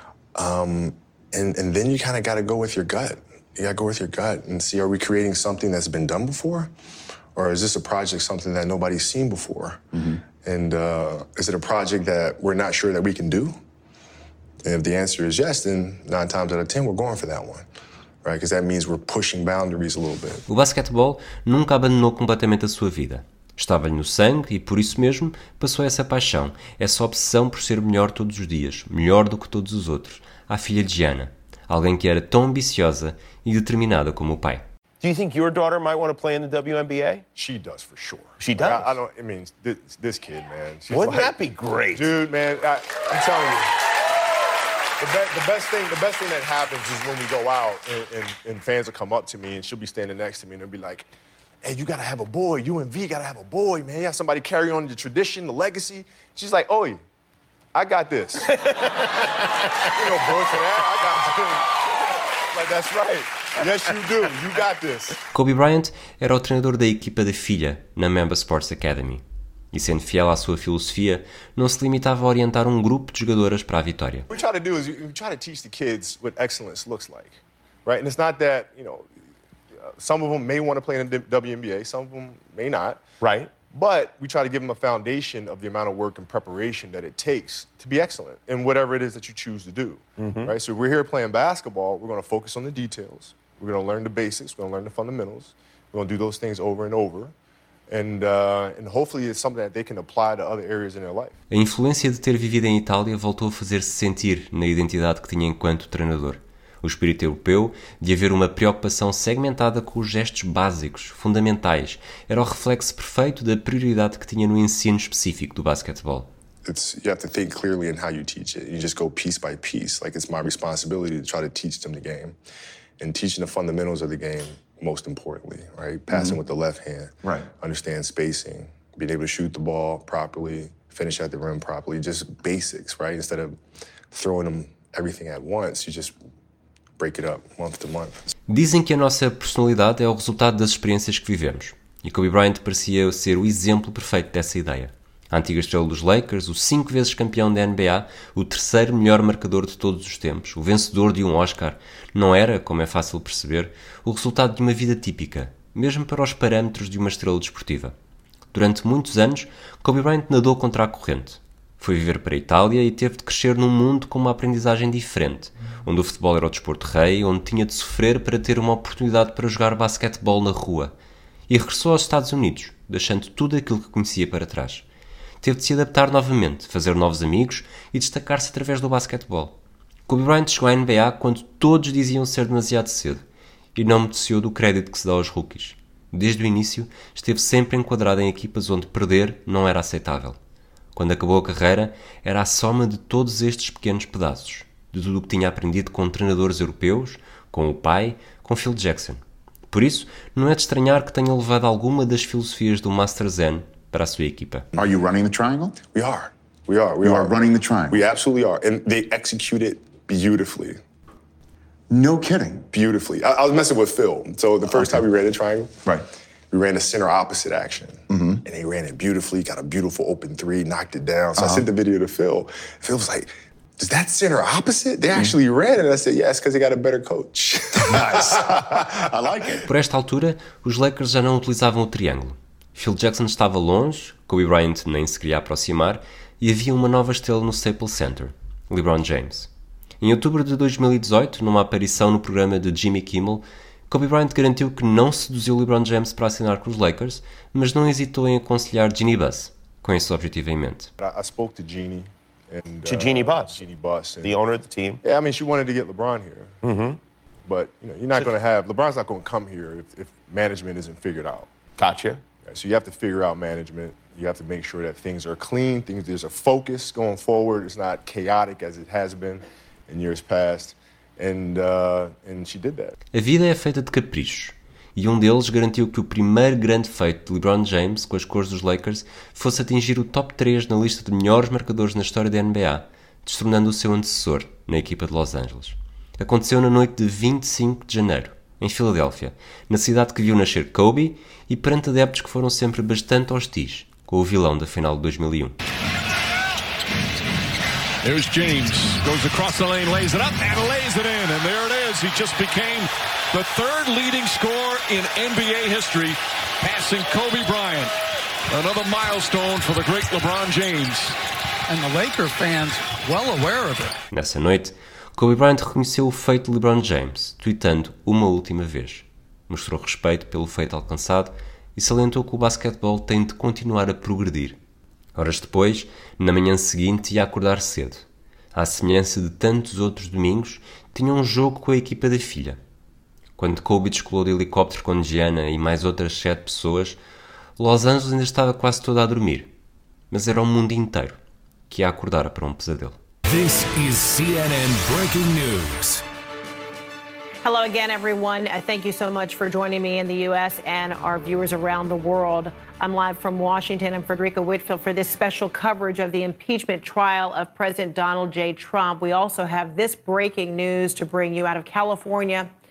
um, and and then you kind of got to go with your gut. You got to go with your gut and see: Are we creating something that's been done before, or is this a project something that nobody's seen before? Mm-hmm. And uh, is it a project that we're not sure that we can do? And if the answer is yes, then nine times out of ten, we're going for that one. right? That means we're pushing boundaries a little bit. O basquetebol nunca abandonou completamente a sua vida. Estava-lhe no sangue e por isso mesmo passou essa paixão, essa obsessão por ser melhor todos os dias, melhor do que todos os outros, à filha de Gianna, alguém que era tão ambiciosa e determinada como o pai. Do you think your daughter might want to play in the WNBA? She does for sure. She does. I, I don't. I mean, this, this kid, man. Wouldn't like, that be great, dude? Man, I, I'm telling you. the, be- the, best thing, the best thing that happens is when we go out and, and, and, fans will come up to me and she'll be standing next to me and they'll be like, "Hey, you gotta have a boy. You and V gotta have a boy, man. You have somebody carry on the tradition, the legacy." She's like, "Oh, I got this." you know, boy, for that, I got this. Like that's right. Yes, you do. You got this. Kobe Bryant era o treinador da equipa da filha na Member Sports Academy. e sendo fiel à sua filosofia, não se limitava a orientar um grupo de jogadoras para a vitória. What we try to do is we try to teach the kids what excellence looks like, right? And it's not that, you know, some of them may want to play in the WNBA, some of them may not. Right. But we try to give them a foundation of the amount of work and preparation that it takes to be excellent in whatever it is that you choose to do. Mm-hmm. Right? So we're here playing basketball, we're going to focus on the details. We're going to learn the basics, we're going to learn the fundamentals. We're going to do those things over and over. And, uh, and hopefully it's something that they can apply to other areas in their life. A influência de ter vivido em Itália voltou a fazer-se sentir na identidade que tinha enquanto treinador. O espírito europeu de haver uma preocupação segmentada com os gestos básicos, fundamentais, era o reflexo perfeito da prioridade que tinha no ensino específico do basquetebol. It's, you have to think clearly in how you teach it. You just go piece by piece. Like it's my responsibility to try to teach them the game. And teaching the fundamentals of the game most importantly, right? Passing mm-hmm. with the left hand. Right. Understand spacing, being able to shoot the ball properly, finish at the rim properly, just basics, right? Instead of throwing them everything at once, you just Dizem que a nossa personalidade é o resultado das experiências que vivemos. E Kobe Bryant parecia ser o exemplo perfeito dessa ideia. A antiga estrela dos Lakers, o cinco vezes campeão da NBA, o terceiro melhor marcador de todos os tempos, o vencedor de um Oscar, não era, como é fácil perceber, o resultado de uma vida típica, mesmo para os parâmetros de uma estrela desportiva. Durante muitos anos, Kobe Bryant nadou contra a corrente. Foi viver para a Itália e teve de crescer num mundo com uma aprendizagem diferente, onde o futebol era o desporto rei, onde tinha de sofrer para ter uma oportunidade para jogar basquetebol na rua. E regressou aos Estados Unidos, deixando tudo aquilo que conhecia para trás. Teve de se adaptar novamente, fazer novos amigos e destacar-se através do basquetebol. Kobe Bryant chegou à NBA quando todos diziam ser demasiado cedo e não mereceu do crédito que se dá aos rookies. Desde o início, esteve sempre enquadrado em equipas onde perder não era aceitável. Quando acabou a carreira, era a soma de todos estes pequenos pedaços, de tudo o que tinha aprendido com treinadores europeus, com o pai, com Phil Jackson. Por isso, não é de estranhar que tenha levado alguma das filosofias do Master Zen para a sua equipa. Are you running the triangle? We are. We are. We are. are running the triangle. We absolutely are. And they execute it beautifully. No kidding. Beautifully. I, I was messing with Phil. So the first time we ran the triangle, Right. We ran a center opposite action. Mm-hmm. And they ran it beautifully, got a beautiful open three, knocked it down. So I Uh-huh. sent the video to Phil. Phil was like, Does that center opposite? They actually ran it. And I said, Yeah, it's because they got a better coach. Nice. I like it. Por esta altura, os Lakers já não utilizavam o triângulo. Phil Jackson estava longe, Kobe Bryant nem se queria aproximar e havia uma nova estrela no Staples Center, LeBron James. Em outubro de 2018, numa aparição no programa de Jimmy Kimmel, Kobe Bryant garantiu que não seduziu LeBron James para assinar com os Lakers, mas não hesitou em aconselhar Ginny Buss, com esse objetivo em mente. I, I spoke to Jeannie and To Jeannie Buss? Jeannie Buss, and, The owner of the team. Yeah, I mean, she wanted to get LeBron here, Mm-hmm. but you know, you're not going to have LeBron's not going to come here if, if management isn't figured out. Gotcha. So you have to figure out management. You have to make sure that things are clean. Things there's a focus going forward. It's not chaotic as it has been in years past, and uh, and she did that. A vida é feita de caprichos, e um deles garantiu que o primeiro grande feito de LeBron James com as cores dos Lakers fosse atingir o top 3 na lista de melhores marcadores na história da NBA, destronando o seu antecessor na equipa de Los Angeles. Aconteceu na noite de 25 de janeiro, em Filadélfia, na cidade que viu nascer Kobe e perante adeptos que foram sempre bastante hostis com o vilão da final de 2001. There's James. Goes across the lane, lays it up, and lays is. He just became the third leading scorer in NBA history, passing Kobe Bryant. Another milestone for the great LeBron James. And the Laker fans well aware of it. Nessa noite, Kobe Bryant reconheceu o feito de LeBron James, tweetando uma última vez. Mostrou respeito pelo feito alcançado e salientou que o basquetebol tem de continuar a progredir. Horas depois, na manhã seguinte, ia acordar cedo. À semelhança de tantos outros domingos, tinha um jogo com a equipa da filha. Quando Kobe descolou de helicóptero com Gianna e mais outras sete pessoas, Los Angeles ainda estava quase toda a dormir. Mas era o mundo inteiro que ia acordar para um pesadelo. This is CNN Breaking News. Hello again, everyone. Uh, thank you so much for joining me in the U.S. and our viewers around the world. I'm live from Washington. I'm Frederica Whitfield for this special coverage of the impeachment trial of President Donald J. Trump. We also have this breaking news to bring you out of California,